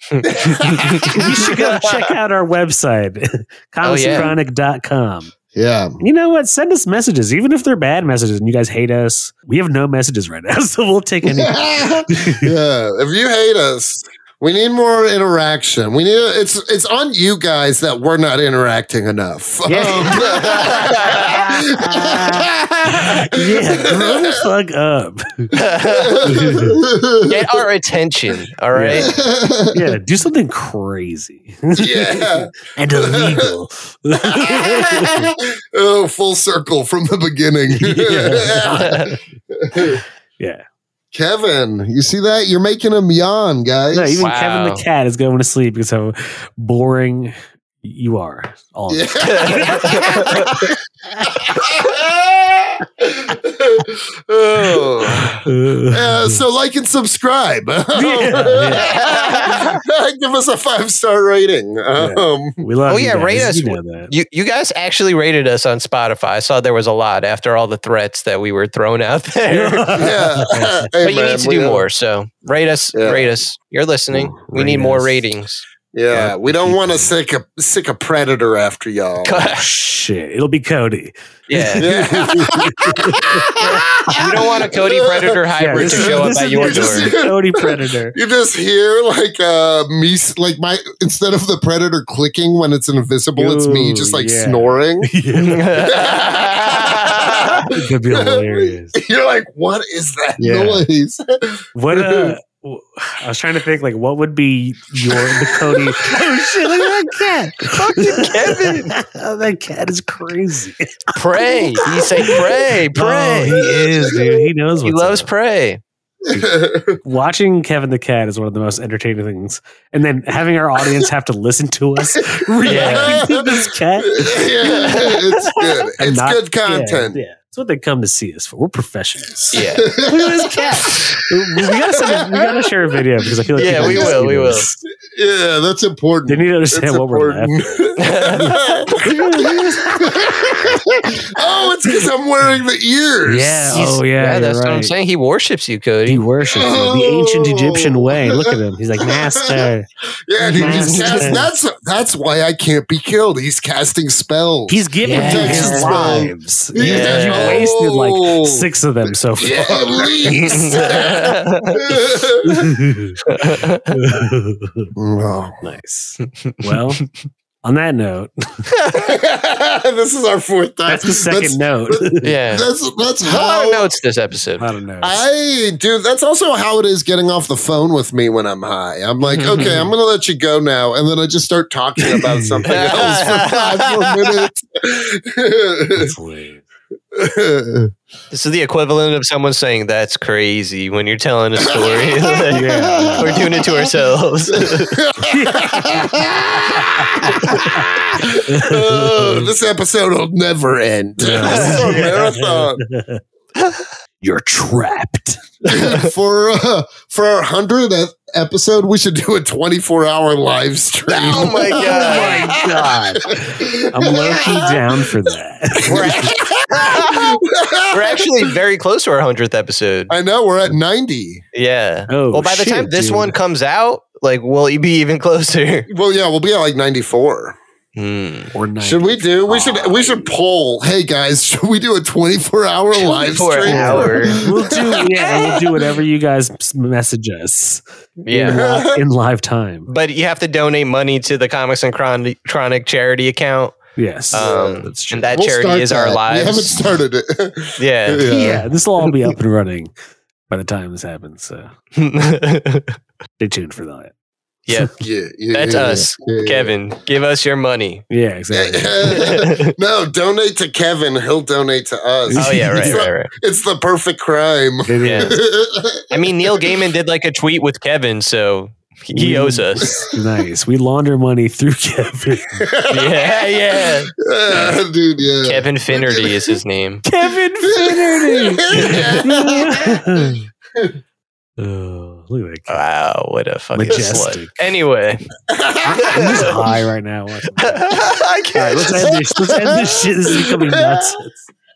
you should go check out our website, Oh, yeah. comicsandchronic.com. yeah. You know what? Send us messages, even if they're bad messages and you guys hate us. We have no messages right now, so we'll take any. yeah. If you hate us, we need more interaction. We need it's it's on you guys that we're not interacting enough. Yeah. yeah, grow the fuck up. Get our attention, all right? Yeah, do something crazy yeah. and illegal. oh, full circle from the beginning. Yeah. yeah. Kevin, you see that? You're making him yawn, guys. No, even Wow. Kevin the cat is going to sleep because how boring you are. All of you. oh. Uh, so like and subscribe. Yeah. Give us a five star rating. Um, we love Oh, you yeah, guys. rate us. You know that. You, you guys actually rated us on Spotify. I saw there was a lot after all the threats that we were thrown out there. yeah. Hey, but you man, need to we do don't- more. So rate us, Yeah. rate us. You're listening. we Rate need more us. ratings. Yeah, Yeah. we don't want to sick a sick a predator after y'all. Shit, it'll be Cody. yeah. Yeah. You don't want a Cody Predator hybrid this to is- show up this at is- your this is- door. Cody Predator. You just hear like uh me s- like my instead of the predator clicking when it's invisible, it's me Ooh, just like yeah. snoring. yeah, that'd be hilarious. You're like, what is that Yeah. noise? What uh, w- I was trying to think, like, what would be your the Cody? oh shit! Look at that cat! Fucking Kevin! Oh, that cat is crazy. pray. He say pray, Oh, he pray. is, dude. He knows. he What's loves up. pray. watching Kevin the cat is one of the most entertaining things, and then having our audience have to listen to us reacting to this yeah, cat. it's good. And It's not- good Yeah, content. yeah, that's what they come to see us for. We're professionals. Yeah. Look at this cat. We gotta, send a- we gotta share a video because I feel like Yeah, people we need to will, see we will. this. Yeah, that's important. They need to understand That's what we're laughing. oh, it's because I'm wearing the ears. Yeah. Oh yeah. Yeah, you're that's what I'm right. saying. He worships you, Cody. He worships him, the ancient Oh. Egyptian way. Look at him. He's like master. Yeah, dude, he's Master. cast, that's that's why I can't be killed. He's casting spells. He's giving you Yeah. his Texas Oh. lives. He's Yeah. You wasted like six of them so far. Yeah, at least. No. nice. Well, on that note, this is our fourth time. that's the second note. yeah. That's that's, that's A lot how of notes this episode. I don't know. I do. That's also how it is getting off the phone with me when I'm high. I'm like, Mm-hmm. okay, I'm going to let you go now. And then I just start talking about something else for five more minutes. That's lame. This is the equivalent of someone saying, That's crazy when you're telling a story. Like, Yeah. We're doing it to ourselves. oh, this episode will never end. This is a marathon. You're trapped. for uh, for our hundredth episode, we should do a twenty four hour live stream. Oh my God. Oh my god. I'm low key down for We're, that. act- we're actually very close to our 100th episode. I know we're at ninety. Yeah. Oh, well, by the shit, time this dude. one comes out, like, we'll e-, be even closer. Well, yeah, we'll be at like ninety four. Hmm. Or nine. Should we do? We should we should poll. Hey guys, should we do a twenty four hour live 24 stream? hour. We'll do yeah. We'll do whatever you guys message us. in, Yeah. li- in live time. But you have to donate money to the Comics and Chron- Chronic charity account. Yes, Um, that's true. and that We'll start charity is our that. We haven't lives. started it. Yeah. yeah, this will all be up and running by the time this happens. So yeah. stay tuned for that. yeah, yeah, That's yeah, us, yeah, yeah. Kevin. Give us your money. Yeah, exactly. no, donate to Kevin. He'll donate to us. Oh yeah, It's right, the- right, right. It's the perfect crime. It Yeah. is. I mean, Neil Gaiman did like a tweet with Kevin, so he We- owes us. nice. We launder money through Kevin. Yeah, yeah. Yeah, dude, yeah. Kevin Finnerty is his name. Kevin Finnerty. oh, look at that. Kid. Wow, what a fucking Majestic. slut. Anyway, I'm just high right now. All I right, can't. let's end this. Let's end this shit. This is becoming nuts.